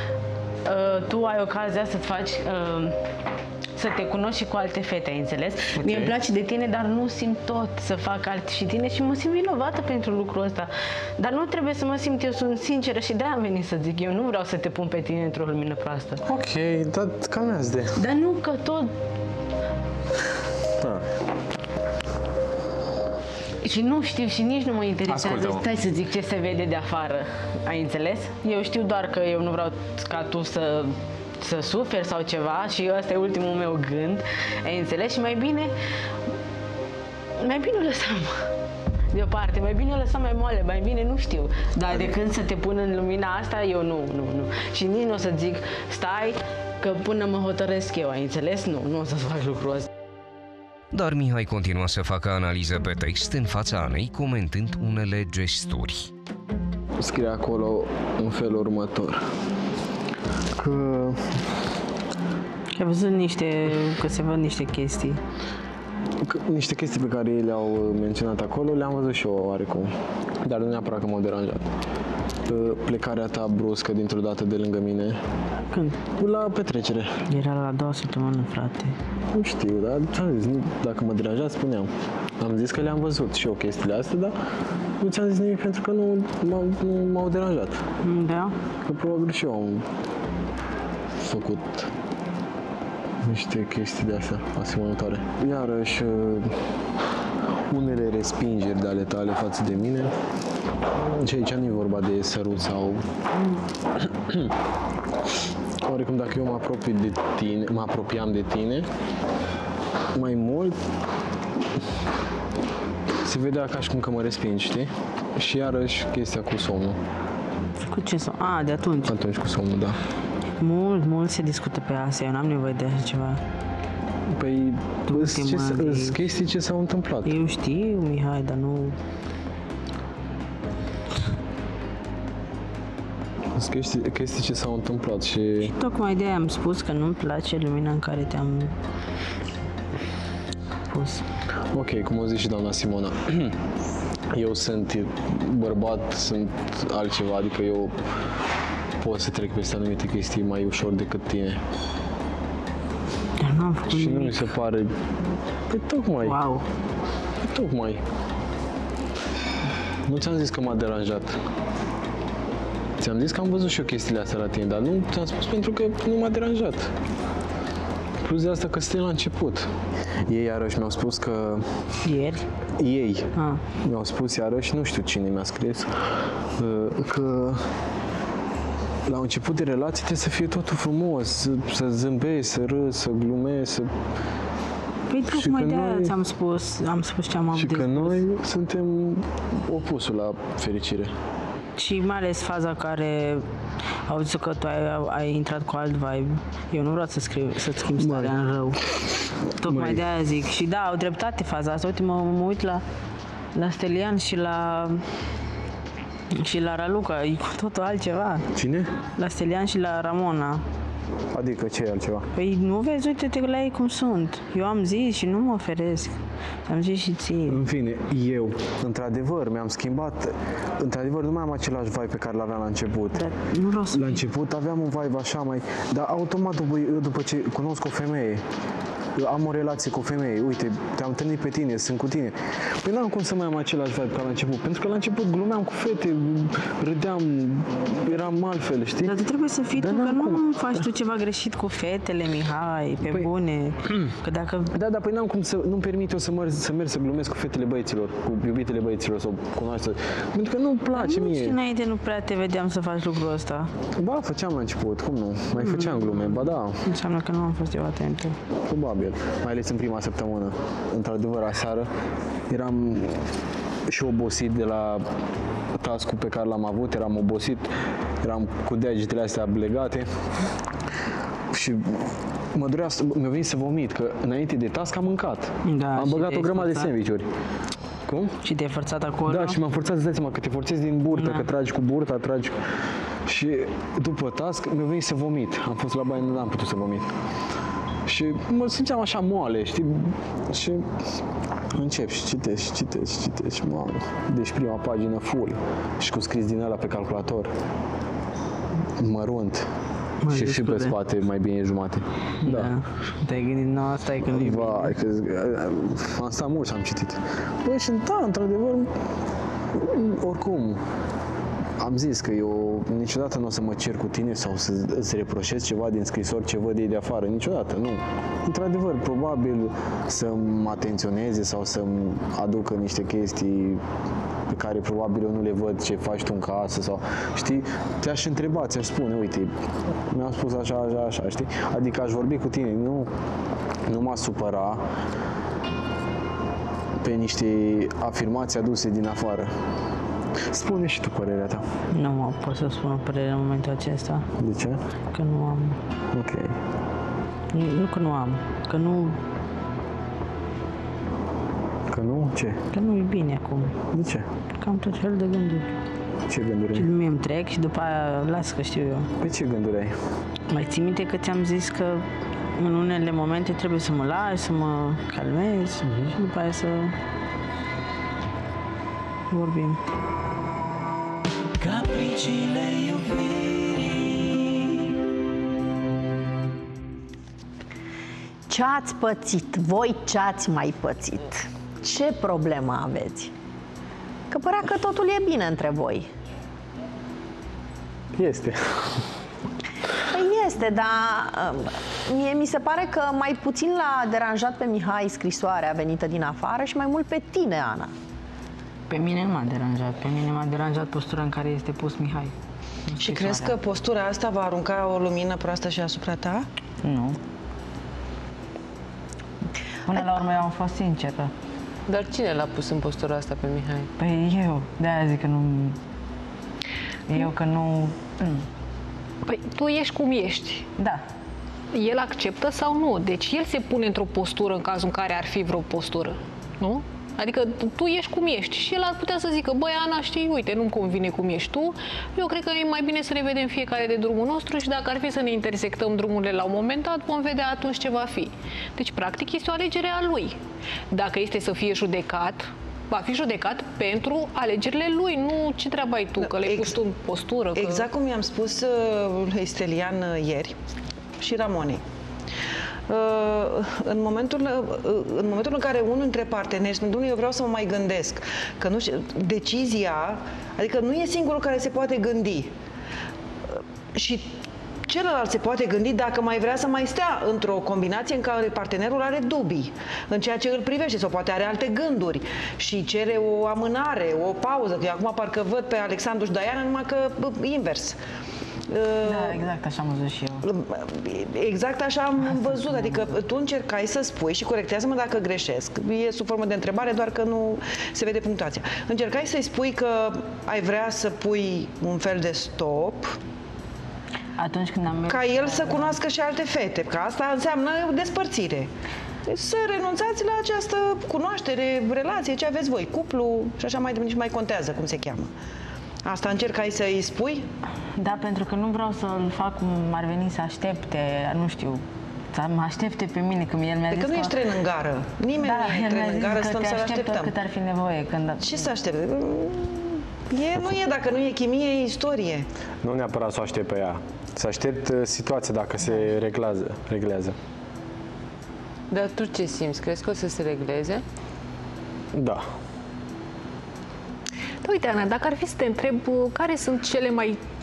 Uh, tu ai ocazia să faci uh, să te cunoști și cu alte fete, ai înțeles? Okay. Mie îmi place de tine, dar nu simt tot să fac alt și tine și mă simt vinovată pentru lucrul ăsta. Dar nu trebuie să mă simt, eu sunt sinceră și de-aia am venit să zic, eu nu vreau să te pun pe tine într-o lumină proastă. Ok, dar calmează de. Dar nu că tot... Da. Și nu știu și nici nu mă interesează, Ascultă-mă. stai să zic ce se vede de afară, ai înțeles? Eu știu doar că eu nu vreau ca tu să să suferi sau ceva și ăsta e ultimul meu gând, ai înțeles? Și mai bine, mai bine o lăsăm deoparte, mai bine o lăsăm mai moale, mai bine nu știu. Dar de când să te pun în lumina asta, eu nu, nu, nu. Și nici nu o să zic, stai, că până mă hotărăsc eu, ai înțeles? Nu, nu o să fac lucrul ăsta. Dar Mihai continua să facă analiză pe text în fața Anei, comentând unele gesturi. Scrie acolo în felul următor. Că Ai văzut niște, că se văd niște chestii. Că niște chestii pe care ei le-au uh, menționat acolo le-am văzut și eu oarecum, dar nu neapărat că m-au deranjat. Uh, Plecarea ta bruscă dintr-o dată de lângă mine Când? la petrecere. Era la două săptămâni, frate. Nu știu, dar ți-am zis, nu, dacă mă deranja, spuneam. Am zis că le-am văzut și eu chestiile astea, dar nu ți-am zis nimic pentru că nu m-au, nu m-au deranjat. Da? Că probabil și eu am făcut niște chestii de astea asemănătoare. Iarăși, uh, unele respingeri de ale tale față de mine, și aici nu e vorba de sărut sau... Oricum, dacă eu mă apropii de tine, mă apropiam de tine, mai mult se vedea ca și cum că mă respingi, știi? Și iarăși chestia cu somnul. Cu ce să... A, de atunci. Atunci cu somnul, da. Mult, mult se discută pe asta, eu n-am nevoie de așa ceva. Păi, îs ce, chemări. îs chestii ce s-au întâmplat. Eu știu, Mihai, dar nu... Îs chestii, chestii ce s-au întâmplat și Tocmai de aia am spus că nu-mi place lumina în care te-am pus. Ok, cum o zice și doamna Simona, eu sunt bărbat, sunt altceva, adică eu pot să trec peste anumite chestii mai ușor decât tine. Dar nu am făcut Și nu mi nimic. se pare... Păi tocmai, Wow. păi tocmai. Nu ți-am zis că m-a deranjat. Ți-am zis că am văzut și eu chestiile astea la tine, dar nu ți-am spus pentru că nu m-a deranjat. Plus de asta că suntem la început. Ei iarăși mi-au spus că Ieri? ei Ah. mi-au spus iarăși, nu știu cine mi-a scris, uh, că la început de relație trebuie să fie totul frumos, să, să zâmbești, să râzi, să glumești, să... Păi tocmai că de aia noi- ți-am spus, am spus ce am avut și de că spus. noi suntem opusul la fericire. Și mai ales faza care au zis că tu ai, ai intrat cu alt vibe. Eu nu vreau să scriu, să-ți schimbi starea în rău. Tocmai Măi. de aia zic. Și da, au dreptate faza asta. Uite, mă, mă uit la, la Stelian și la și la Raluca, e cu totul altceva. Cine? La Stelian și la Ramona. Adică ce e altceva? Păi nu vezi, uite-te la ei cum sunt. Eu am zis și nu mă oferesc. Am zis și ție. În fine, eu, într-adevăr, mi-am schimbat, într-adevăr, nu mai am același vibe pe care l-aveam la început. Dar nu vreau să La fii- început aveam un vibe așa mai... Dar automat după, eu după ce cunosc o femeie, eu am o relație cu o femeie, uite, te-am întâlnit pe tine, sunt cu tine. Păi n-am cum să mai am același vibe ca la început, pentru că la început glumeam cu fete, râdeam, eram altfel, știi? Dar tu trebuie să fii Dar tu, că n-am nu cum. faci tu ceva greșit cu fetele, Mihai, pe Păi- bune. Că dacă Da, dar păi n-am cum să, nu-mi permit eu să merg, să merg să glumesc cu fetele băieților, cu iubitele băieților sau cunoaște. Pentru că nu-mi place nici mie. înainte nu prea te vedeam să faci lucrul ăsta. Ba, făceam la început, cum nu? Mai făceam glume, ba da, Înseamnă că nu am fost eu atentă. probabil. Mai ales în prima săptămână. Într-adevăr, aseară eram și obosit de la task pe care l-am avut, eram obosit, eram cu degetele astea legate și mă durea, să- mi-a venit să vomit, că înainte de task am mâncat. Da, am și băgat te-ai o grămadă de sforțat? sandvișuri. Cum? Și te-ai forțat acolo? Da, și m-am forțat să dai seama că te forțezi din burtă, Da. că tragi cu burta, tragi... Și după task mi-a venit să vomit. Am fost la baie, nu am putut să vomit. Și mă simțeam așa moale, știi? Și încep și citesc, și citesc, și citesc și mamă. Deci prima pagină full și cu scris din ăla pe calculator. Mărunt. și și pe Majuscule. spate mai bine jumate. Da. Da. Te-ai gândit, nu, asta e când e bine. Vai, că am stat mult și am citit. Băi, și da, într-adevăr, oricum, am zis că eu niciodată nu o să mă cer cu tine sau să îți reproșez ceva din scrisori ce văd ei de afară. Niciodată, nu. Într-adevăr, probabil să mă atenționeze sau să-mi aducă niște chestii pe care probabil eu nu le văd ce faci tu în casă sau, știi, te-aș întreba, ți-aș spune, uite, mi-am spus așa, așa, așa, știi? Adică aș vorbi cu tine, nu, nu m-aș supăra pe niște afirmații aduse din afară. Spune și tu părerea ta. Nu mă pot să spun o părere în momentul acesta, De ce? că nu am. Ok. Nu, nu că nu am, că nu, Că nu? Ce? că nu e bine acum. De ce? Că am tot felul de gânduri. Ce gânduri Și ai? mie îmi trec și după aia las că știu eu. Pe ce gânduri ai? Mai ții minte că ți-am zis că în unele momente trebuie să mă lași, să mă calmez și după aia să vorbim. Capriciile iubirii Ce ați pățit? Voi ce ați mai pățit? Ce problemă aveți? Că părea că totul e bine între voi. Este. Păi este, dar um, mie mi se pare că mai puțin l-a deranjat pe Mihai scrisoarea venită din afară și mai mult pe tine, Ana. Pe mine nu m-a deranjat, pe mine m-a deranjat postura în care este pus Mihai. Nu Și știu crezi că soarea. postura asta va arunca o lumină proastă și asupra ta? Nu. Până la urmă eu am fost sinceră. Dar cine l-a pus în postura asta pe Mihai? Păi eu, de-aia zic că nu... Eu că nu... Păi tu ești cum ești. Da. El acceptă sau nu? Deci el se pune într-o postură în cazul în care ar fi vreo postură. Nu? Adică tu ești cum ești și el ar putea să zică, băi Ana, știi, uite, nu-mi convine cum ești tu, eu cred că e mai bine să ne vedem fiecare de drumul nostru și dacă ar fi să ne intersectăm drumurile la un moment dat, vom vedea atunci ce va fi. Deci, practic, este o alegere a lui. Dacă este să fie judecat, va fi judecat pentru alegerile lui, nu ce treabă ai tu, că le-ai Ex- pus tu în postură. Că... Exact cum i-am spus uh, lui Stelian uh, ieri și Ramonei. Uh, în momentul, uh, în momentul în care unul dintre parteneri spune, domnule, eu vreau să mă mai gândesc, că nu știu, decizia, adică nu e singurul care se poate gândi. Uh, Și celălalt se poate gândi dacă mai vrea să mai stea într-o combinație în care partenerul are dubii în ceea ce îl privește sau poate are alte gânduri și cere o amânare, o pauză, că eu acum parcă văd pe Alexandru și Diana numai că bă, invers. Uh, Da, exact așa am văzut și eu. Exact așa am văzut, adică tu încercai să spui și corectează-mă dacă greșesc. E sub formă de întrebare, doar că nu se vede punctuația. Încercai să-i spui că ai vrea să pui un fel de stop Atunci când am mers... ca el să cunoască și alte fete, că asta înseamnă despărțire. Deci să renunțați la această cunoaștere, relație, ce aveți voi, cuplu și așa mai departe, nici mai contează cum se cheamă. Asta încercai să-i spui? Da, pentru că nu vreau să-l fac cum ar veni să aștepte, nu știu, să mă aștepte pe mine, când el mi-a De zis că nu ești tren în gară. Nimeni da, nu e el tren mi-a în zis gară, că stăm te să-l aștept așteptăm. cât ar fi nevoie. Când... Ce să aștepte? E, nu e, dacă nu e chimie, e istorie. Nu neapărat să o aștept pe ea. Să aștept uh, situația dacă se reglează. reglează. Dar tu ce simți? Crezi că o să se regleze? Da. Da, uite, Ana, dacă ar fi să te întreb uh, care sunt cele mai